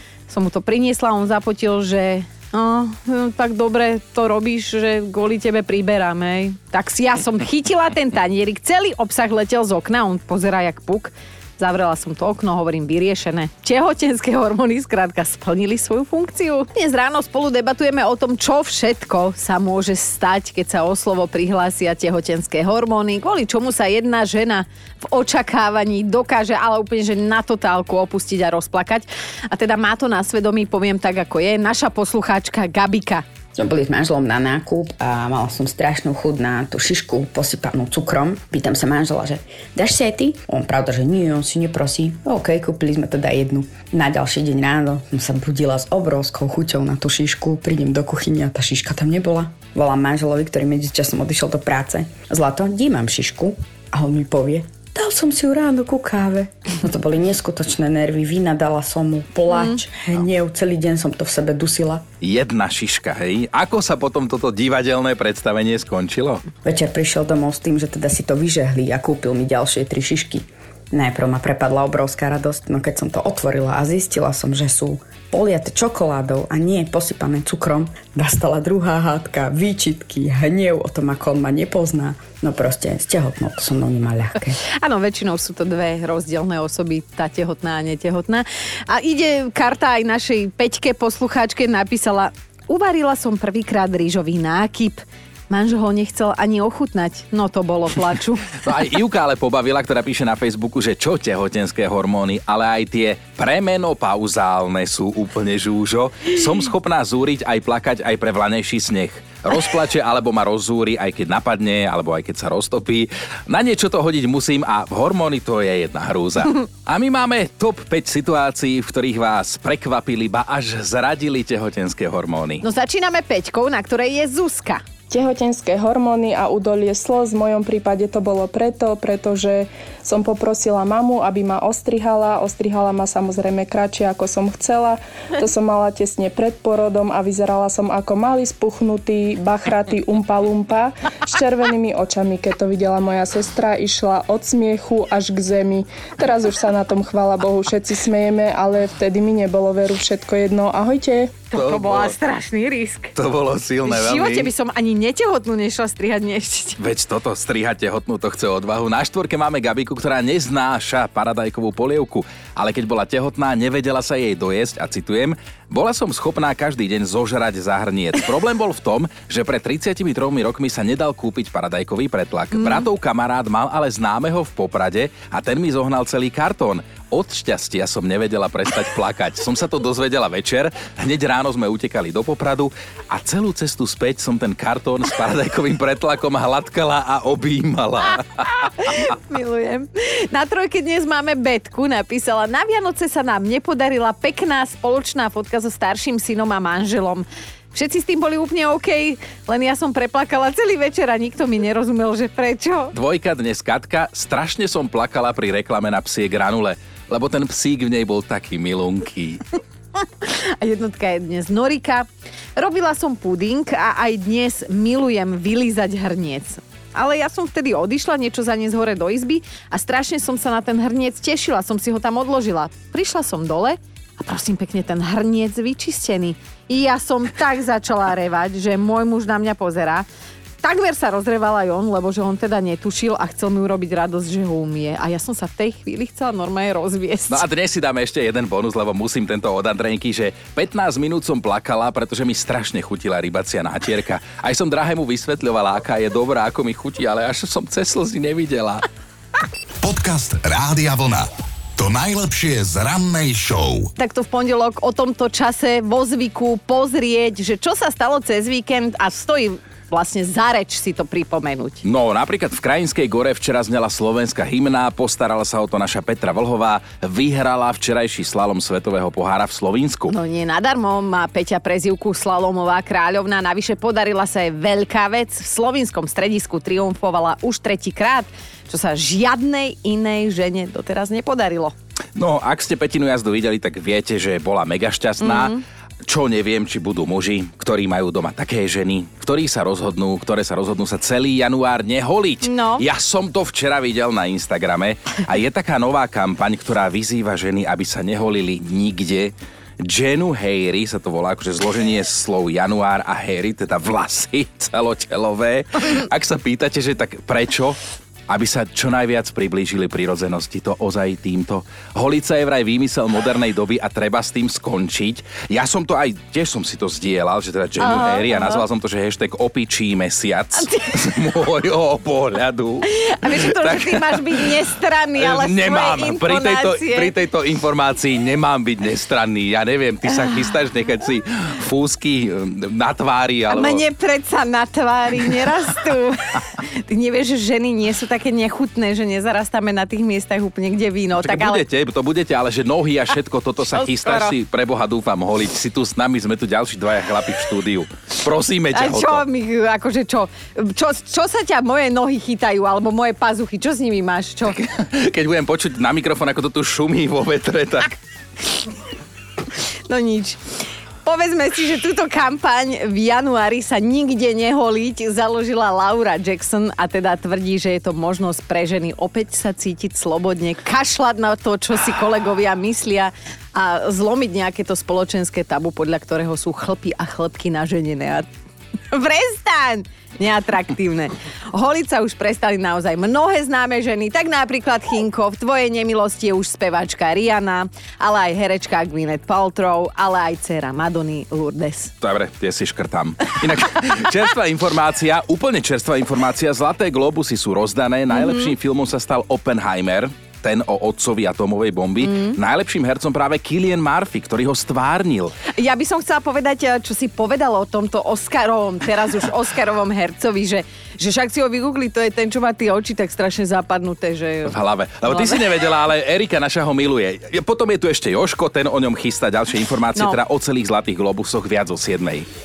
Som mu to priniesla, on zapotil, že No, tak dobre to robíš, že kvôli tebe priberáme. Tak si ja som chytila ten tanierik, celý obsah letel z okna, on pozerá jak puk. Zavrela som to okno, hovorím vyriešené. Tehotenské hormóny skrátka splnili svoju funkciu. Dnes ráno spolu debatujeme o tom, čo všetko sa môže stať, keď sa o slovo prihlásia tehotenské hormóny, kvôli čomu sa jedna žena v očakávaní dokáže ale úplne, že na totálku opustiť a rozplakať. A teda má to na svedomí, poviem tak, ako je, naša poslucháčka Gabika sme boli s manželom na nákup a mala som strašnú chud na tú šišku posypanú cukrom. Pýtam sa manžela, že dáš si aj ty? On pravda, že nie, on si neprosí. OK, kúpili sme teda jednu. Na ďalší deň ráno som sa budila s obrovskou chuťou na tú šišku. Prídem do kuchyne a tá šiška tam nebola. Volám manželovi, ktorý medzičasom odišiel do práce. Zlato, kde šišku? A on mi povie, Dal som si ju ráno ku káve. No to boli neskutočné nervy, vynadala som mu, plač, mm. hnev, celý deň som to v sebe dusila. Jedna šiška, hej? Ako sa potom toto divadelné predstavenie skončilo? Večer prišiel domov s tým, že teda si to vyžehli a kúpil mi ďalšie tri šišky. Najprv ma prepadla obrovská radosť, no keď som to otvorila a zistila som, že sú poliate čokoládou a nie posypané cukrom, nastala druhá hádka, výčitky, hnev o tom, ako on ma nepozná. No proste, s tehotnou to som mnou ľahké. Áno, väčšinou sú to dve rozdielne osoby, tá tehotná a netehotná. A ide karta aj našej Peťke poslucháčke, napísala Uvarila som prvýkrát rýžový nákyp Manžel ho nechcel ani ochutnať, no to bolo plaču. no aj Ivka ale pobavila, ktorá píše na Facebooku, že čo tehotenské hormóny, ale aj tie premenopauzálne sú úplne žúžo. Som schopná zúriť aj plakať aj pre vlanejší sneh. Rozplače alebo ma rozúri, aj keď napadne, alebo aj keď sa roztopí. Na niečo to hodiť musím a hormóny to je jedna hrúza. A my máme top 5 situácií, v ktorých vás prekvapili, ba až zradili tehotenské hormóny. No začíname peťkou, na ktorej je Zuzka tehotenské hormóny a udolie slz. V mojom prípade to bolo preto, pretože som poprosila mamu, aby ma ostrihala. Ostrihala ma samozrejme kratšie, ako som chcela. To som mala tesne pred porodom a vyzerala som ako malý spuchnutý, bachratý umpa-lumpa s červenými očami. Keď to videla moja sestra, išla od smiechu až k zemi. Teraz už sa na tom, chvála Bohu, všetci smejeme, ale vtedy mi nebolo veru všetko jedno. Ahojte. To, to bola strašný risk. To bolo silné veľmi. V živote by som ani netehotnú nešla strihať neštiť. Veď toto strihať tehotnú to chce odvahu. Na štvorke máme Gabiku, ktorá neznáša paradajkovú polievku, ale keď bola tehotná, nevedela sa jej dojesť a citujem, bola som schopná každý deň zožrať zahrniec. Problém bol v tom, že pred 33 rokmi sa nedal kúpiť paradajkový pretlak. Mm. Bratov kamarát mal ale známeho v Poprade a ten mi zohnal celý kartón. Od šťastia som nevedela prestať plakať. Som sa to dozvedela večer, hneď ráno sme utekali do Popradu a celú cestu späť som ten kartón s paradajkovým pretlakom hladkala a objímala. Milujem. Na trojke dnes máme Betku, napísala, na Vianoce sa nám nepodarila pekná spoločná fotka so starším synom a manželom. Všetci s tým boli úplne OK, len ja som preplakala celý večer a nikto mi nerozumel, že prečo. Dvojka dnes Katka, strašne som plakala pri reklame na psie granule lebo ten psík v nej bol taký milunký. A jednotka je dnes Norika. Robila som puding a aj dnes milujem vylízať hrniec. Ale ja som vtedy odišla niečo zaniesť hore do izby a strašne som sa na ten hrniec tešila, som si ho tam odložila. Prišla som dole a prosím pekne, ten hrniec vyčistený. I ja som tak začala revať, že môj muž na mňa pozera Takmer sa rozreval aj on, lebo že on teda netušil a chcel mi urobiť radosť, že ho umie. A ja som sa v tej chvíli chcela normálne rozviesť. No a dnes si dáme ešte jeden bonus, lebo musím tento od Andrejky, že 15 minút som plakala, pretože mi strašne chutila rybacia nátierka. Aj som drahému vysvetľovala, aká je dobrá, ako mi chutí, ale až som cez slzy nevidela. Podcast Rádia Vlna. To najlepšie z rannej show. Takto v pondelok o tomto čase vo zvyku pozrieť, že čo sa stalo cez víkend a stojí vlastne za reč si to pripomenúť. No, napríklad v Krajinskej gore včera znela slovenská hymna, postarala sa o to naša Petra Vlhová, vyhrala včerajší slalom Svetového pohára v Slovinsku. No nie nadarmo má Peťa prezivku Slalomová kráľovna, navyše podarila sa aj veľká vec. V slovinskom stredisku triumfovala už tretíkrát čo sa žiadnej inej žene doteraz nepodarilo. No, ak ste Petinu jazdu videli, tak viete, že bola mega šťastná. Mm. Čo neviem, či budú muži, ktorí majú doma také ženy, ktorí sa rozhodnú, ktoré sa rozhodnú sa celý január neholiť. No. Ja som to včera videl na Instagrame a je taká nová kampaň, ktorá vyzýva ženy, aby sa neholili nikde. Jenu Hairy sa to volá, akože zloženie slov január a hairy, teda vlasy celotelové. Ak sa pýtate, že tak prečo, aby sa čo najviac priblížili prirodzenosti. To ozaj týmto. Holica je vraj výmysel modernej doby a treba s tým skončiť. Ja som to aj, tiež som si to zdieľal, že teda Jenny Harry a nazval som to, že hashtag opičí mesiac z môjho pohľadu. A vieš to, tak, že ty máš byť nestranný, ale nemám. Pri tejto, pri tejto informácii nemám byť nestranný. Ja neviem, ty sa chystáš nechať si fúsky um, na tvári. Alebo... A mne predsa na tvári nerastú. ty nevieš, že ženy nie sú tak také nechutné, že nezarastáme na tých miestach úplne kde víno. Tak, tak budete, ale... to budete, ale že nohy a všetko toto sa chystá si pre Boha dúfam holiť. Si tu s nami, sme tu ďalší dvaja chlapi v štúdiu. Prosíme ťa a čo, mi, akože čo, čo, čo sa ťa moje nohy chytajú, alebo moje pazuchy, čo s nimi máš, čo? Keď budem počuť na mikrofón, ako to tu šumí vo vetre, tak... No nič. Povedzme si, že túto kampaň v januári sa nikde neholiť založila Laura Jackson a teda tvrdí, že je to možnosť pre ženy opäť sa cítiť slobodne, kašľať na to, čo si kolegovia myslia a zlomiť nejaké to spoločenské tabu, podľa ktorého sú chlpy a chlpky naženené. A Prestaň! Neatraktívne. Holiť sa už prestali naozaj mnohé známe ženy, tak napríklad Chinko, v tvojej nemilosti je už spevačka Rihanna, ale aj herečka Gwyneth Paltrow, ale aj dcera Madony Lourdes. Dobre, tie si škrtám. Inak čerstvá informácia, úplne čerstvá informácia, Zlaté globusy sú rozdané, najlepším mm-hmm. filmom sa stal Oppenheimer, ten o otcovi atomovej bomby. Mm. Najlepším hercom práve Killian Murphy, ktorý ho stvárnil. Ja by som chcela povedať, eh, čo si povedal o tomto Oscarovom, teraz už Oscarovom hercovi, že, že však si ho vygoogli, to je ten, čo má tie oči tak strašne zapadnuté, že... V hlave. Lebo ty si nevedela, ale Erika naša ho miluje. Potom je tu ešte Joško, ten o ňom chystá ďalšie informácie, no. teda o celých zlatých globusoch viac o 7.